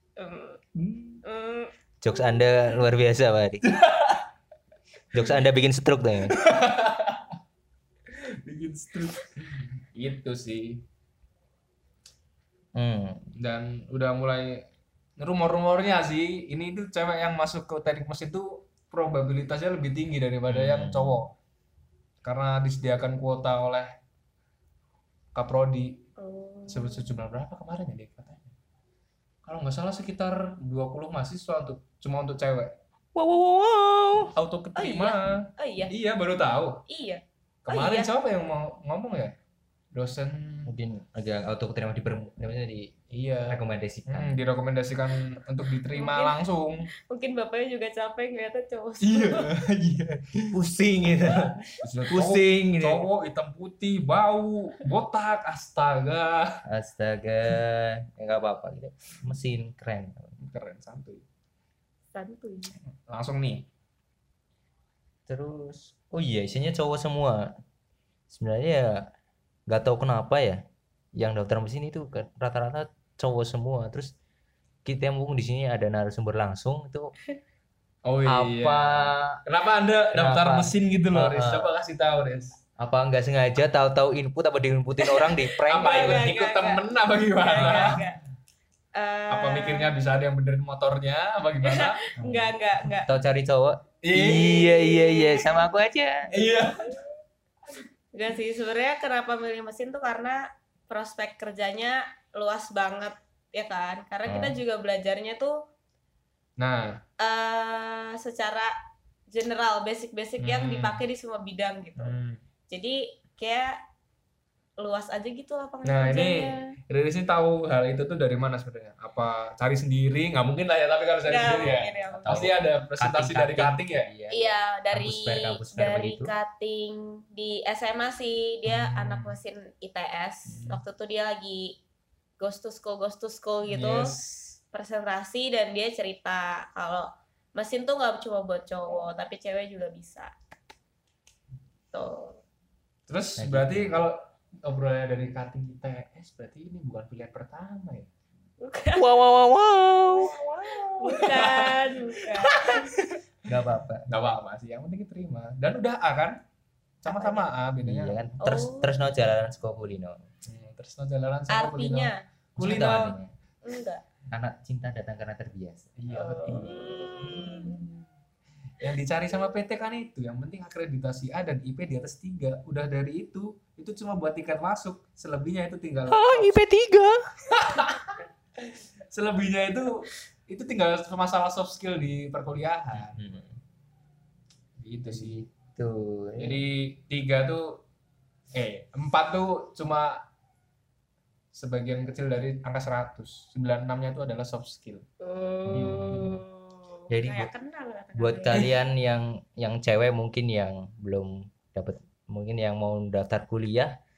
Mm, mm, Jokes Anda luar biasa, Pak Adi. Jokes Anda bikin stroke tuh. ya. bikin stroke itu sih Hmm. dan udah mulai rumor-rumornya sih ini tuh cewek yang masuk ke teknik mesin tuh probabilitasnya lebih tinggi daripada yang Hmm. cowok karena disediakan kuota oleh Kaprodi oh. sebut sejumlah berapa kemarin ya dia katanya kalau nggak salah sekitar 20 mahasiswa untuk cuma untuk cewek Wow, wow, wow, auto keterima Oh iya, iya baru tahu iya. kemarin iya. siapa yang mau ngomong ya dosen Mungkin agak auto keterima di namanya di iya rekomendasikan. Hmm, direkomendasikan untuk diterima Mungkin. langsung Mungkin bapaknya juga capek ngeliatnya cowok. iya iya Pusing gitu. Pusing gitu. cowok, cowok hitam putih bau botak astaga Astaga, ya nggak apa-apa gitu. Mesin keren. keren santuy Santuy. langsung nih Terus, oh iya isinya cowok semua. Sebenarnya ya nggak tahu kenapa ya, yang daftar mesin itu kan rata-rata cowok semua. Terus kita yang mumpung di sini ada narasumber langsung itu oh apa kenapa anda daftar Kenapa? mesin gitu loh Riz Ah, ah. coba kasih tahu Riz apa nggak sengaja tahu-tahu input apa diinputin orang di prank apa ikut enggak, ikut enggak, temen apa gimana enggak, enggak. Eh, apa mikirnya bisa ada yang benerin motornya apa gimana Enggak, enggak, enggak. Tahu cari cowok? Iya iya iya sama aku aja. iya Enggak sih, sebenarnya kenapa milih mesin tuh karena prospek kerjanya luas banget ya kan? Karena kita Hmm. juga belajarnya tuh nah eh secara general, basic-basic yang Hmm. dipakai di semua bidang gitu. hmm. Jadi kayak luas aja gitu lapangan Nah, ini. Riris ini tahu hal itu tuh dari mana sebenarnya apa cari sendiri nggak mungkin lah ya tapi kalau cari Nggak sendiri ya mungkin ya. Pasti ada presentasi dari cutting ya Iya. Iya, dari Kampus fair, kampus fair dari begitu. cutting di SMA sih dia Hmm. anak mesin ITS. Hmm. Waktu itu dia lagi ghost to school, ghost to school gitu. Yes. presentasi dan dia cerita kalau mesin tuh nggak cuma buat cowok tapi cewek juga bisa tuh Terus berarti gitu. kalau obrolannya dari cutting ITS berarti ini bukan pilihan pertama ya? Wow wow wow wow. bukan bukan Gak apa-apa. Gak apa-apa sih, yang penting diterima. Dan udah A kan? Sama-sama A bedanya. Iya kan. Terus Oh. terus no jalanan sekolah kulino. Hmm, terus no jalanan artinya kulino. Cinta Kulino. artinya. enggak Anak cinta datang karena terbiasa. Iya Oh. betul. Yang dicari sama PT kan itu, yang penting akreditasi A dan IP di atas 3. Udah dari itu, itu cuma buat tiket masuk. Selebihnya itu tinggal IP 3. selebihnya itu itu tinggal masalah soft skill di perkuliahan. Hmm. Gitu sih. Tuh. Jadi tiga tuh eh empat tuh cuma sebagian kecil dari angka 100. 96-nya itu adalah soft skill. Oh. Jadi Kayak buat- kenal buat ya. kalian yang yang cewek mungkin yang belum dapat mungkin yang mau daftar kuliah